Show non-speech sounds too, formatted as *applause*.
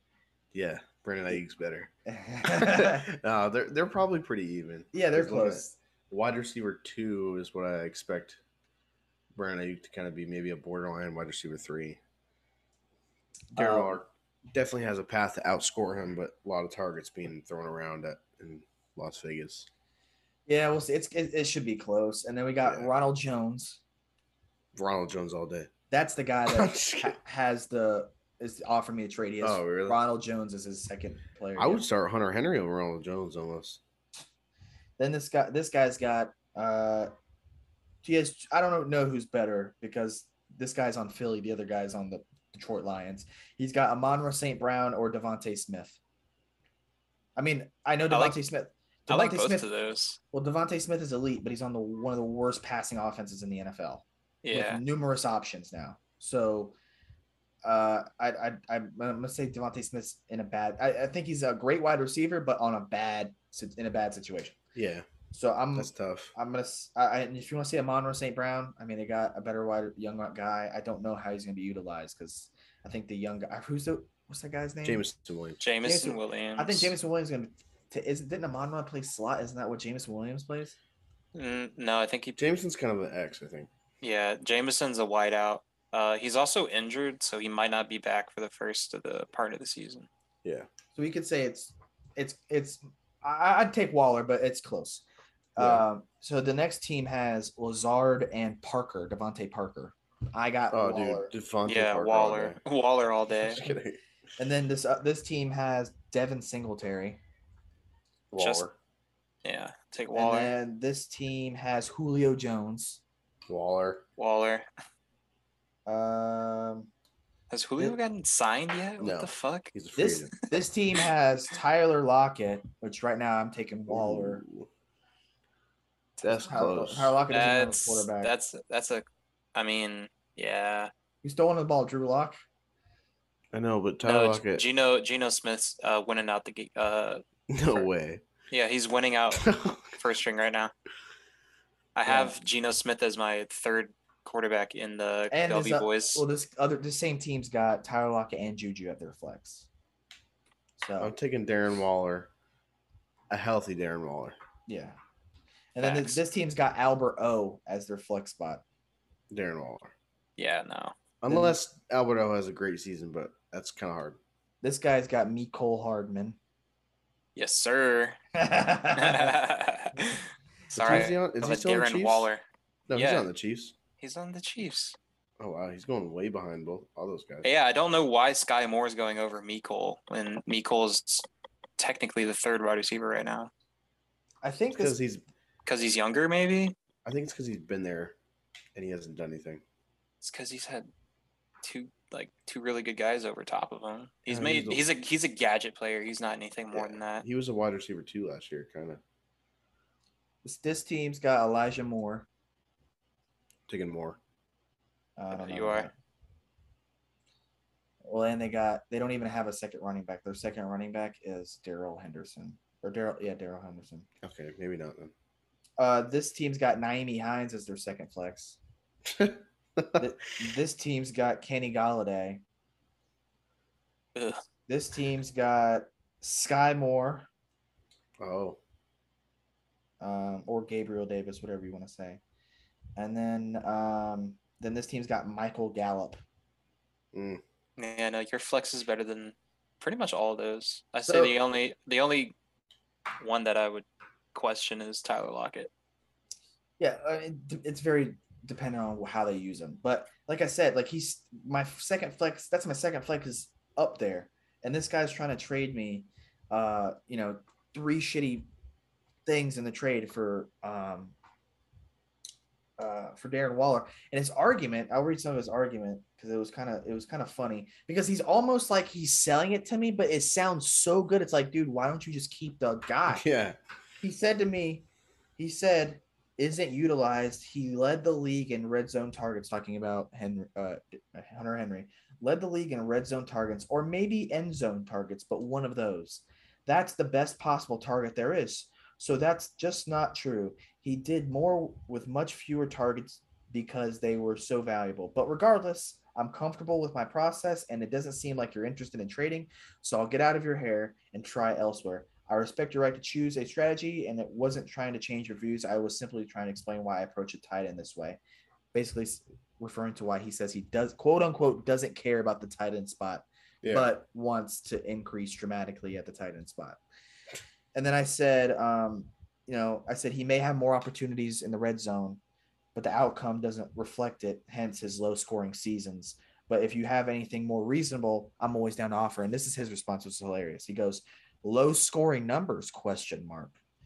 Yeah. Brandon Ayuk's *laughs* better. no, they're they're probably pretty even. yeah, they're Just looking at- close. Wide receiver two is what I expect Brandon Ayuk to kind of be maybe a borderline wide receiver three. Darren Um, Waller definitely has a path to outscore him, but a lot of targets being thrown around at in Las Vegas. Yeah, we'll see. It's it, it should be close. And then we got Yeah. Ronald Jones. Ronald Jones all day. That's the *laughs* guy I'm that just ha- kidding. has the is offering me a trade. He has Oh, really? Ronald Jones is his second player. I yeah. would start Hunter Henry over Ronald Jones almost. Then this guy, this guy's got. uh He has. I don't know who's better because this guy's on Philly. The other guy's on the Detroit Lions. He's got Amonra St. Brown or Devonte Smith. I mean, I know I Devonte like- Smith. I like Devontae both Smith. of those. Well, Devonte Smith is elite, but he's on the one of the worst passing offenses in the NFL Yeah. with numerous options now. So uh, I, I, I, I'm gonna say Devonte Smith's in a bad. I, I think he's a great wide receiver, but on a bad sit- in a bad situation. Yeah, So I'm that's tough. I'm gonna. s- I, I- and if you want to see Amonra St. Brown, I mean, they got a better wide young guy. I don't know how he's gonna be utilized because I think the young guy who's the what's that guy's name? Jameson Williams. Jamison Jameson- Williams. I think Jamison Williams gonna. T- is didn't Amonra play slot? Isn't that what Jamison Williams plays? Mm, no, I think he. Jameson's kind of an X, I think. Yeah, Jameson's a wideout. Uh, he's also injured, so he might not be back for the first of the part of the season. Yeah. So we could say it's it's it's. I, I'd take Waller, but it's close. Yeah. Um, so the next team has Lazard and Parker, Devontae Parker. I got Oh, Waller. dude, Devontae yeah, Parker all Waller. day. *laughs* *laughs* Waller all day. *laughs* Just kidding. and then this uh, this team has Devin Singletary. Waller. Just- Yeah, take Waller. And then this team has Julio Jones. Waller. Waller. Um, Has Julio Yeah. gotten signed yet? What No. the fuck? He's a free this agent. this team has Tyler Lockett, which right now I'm taking Waller. Ooh. That's Tyler, close. Tyler Lockett doesn't have a That's quarterback. that's that's a. I mean, yeah. He's throwing the ball, Drew Lock. I know, but Tyler No, G- Lockett. Gino Gino Smith's uh, winning out the. ga- Uh, *laughs* no *laughs* way. yeah, he's winning out first string right now. I Yeah. have Geno Smith as my third quarterback in the And his, LV uh, boys. Well, this other the same team's got Tyler Lockett and Juju at their flex. So I'm taking Darren Waller. A healthy Darren Waller. yeah, and then th- Facts. this team's got Albert O as their flex spot. Darren Waller. yeah, no. Unless Alberto has a great season, but that's kind of hard. This guy's got Nicole *laughs* Hardman. Yes, sir. *laughs* *laughs* Sorry. Is he, on, is I'm he a still on the Darren Chiefs? Waller. No, he's Yeah. not on the Chiefs. He's on the Chiefs. Oh wow, he's going way behind both all those guys. Yeah, I don't know why Sky Moore is going over Mecole when Mecole's technically the third wide receiver right now. I think because this. he's. Because he's younger, maybe? I think it's because he's been there, and he hasn't done anything. It's because he's had two like two really good guys over top of him. He's Yeah, he's made the- he's a he's a gadget player. He's not anything more Yeah. than that. He was a wide receiver too last year, kind of This, this team's got Elijah Moore. taking more. I don't know You are. about- Well, and they got they don't even have a second running back. Their second running back is Daryl Henderson or Daryl yeah Daryl Henderson. Okay, maybe not *laughs* then. *laughs* Uh, this team's got Naomi Hines as their second flex. Th- this team's got Kenny Galladay. Ugh. This team's got Sky Moore Oh, um, or Gabriel Davis, whatever you want to say. And then um, then this team's got Michael Gallup. Yeah, no, your flex is better than pretty much all of those. I say So- the only the only one that I would question is Tyler Lockett. Yeah, I mean, d- it's very dependent on how they use him. But like I said, like he's my second flex. That's my second flex is up there, and this guy's trying to trade me, uh, you know, three shitty things in the trade for um uh for Darren Waller. And his argument, I'll read some of his argument because it was kind of it was kind of funny because he's almost like he's selling it to me, but it sounds so good. It's like, dude, why don't you just keep the guy? Yeah. he said to me, he said, isn't utilized. He led the league in red zone targets, talking about Henry, uh, Hunter Henry, led the league in red zone targets or maybe end zone targets, but one of those. That's the best possible target there is. So that's just not true. He did more with much fewer targets because they were so valuable. But regardless, I'm comfortable with my process and it doesn't seem like you're interested in trading. So I'll get out of your hair and try elsewhere. I respect your right to choose a strategy, and it wasn't trying to change your views. I was simply trying to explain why I approach a tight end this way. Basically, s- referring to why he says he does, quote unquote, doesn't care about the tight end spot, Yeah. *laughs* but *laughs* wants to increase dramatically at the tight end spot. And then I said, um, you know, I said he may have more opportunities in the red zone, but the outcome doesn't reflect it, hence his low scoring seasons. But if you have anything more reasonable, I'm always down to offer. And this is his response, which is hilarious. He goes, low scoring numbers question mark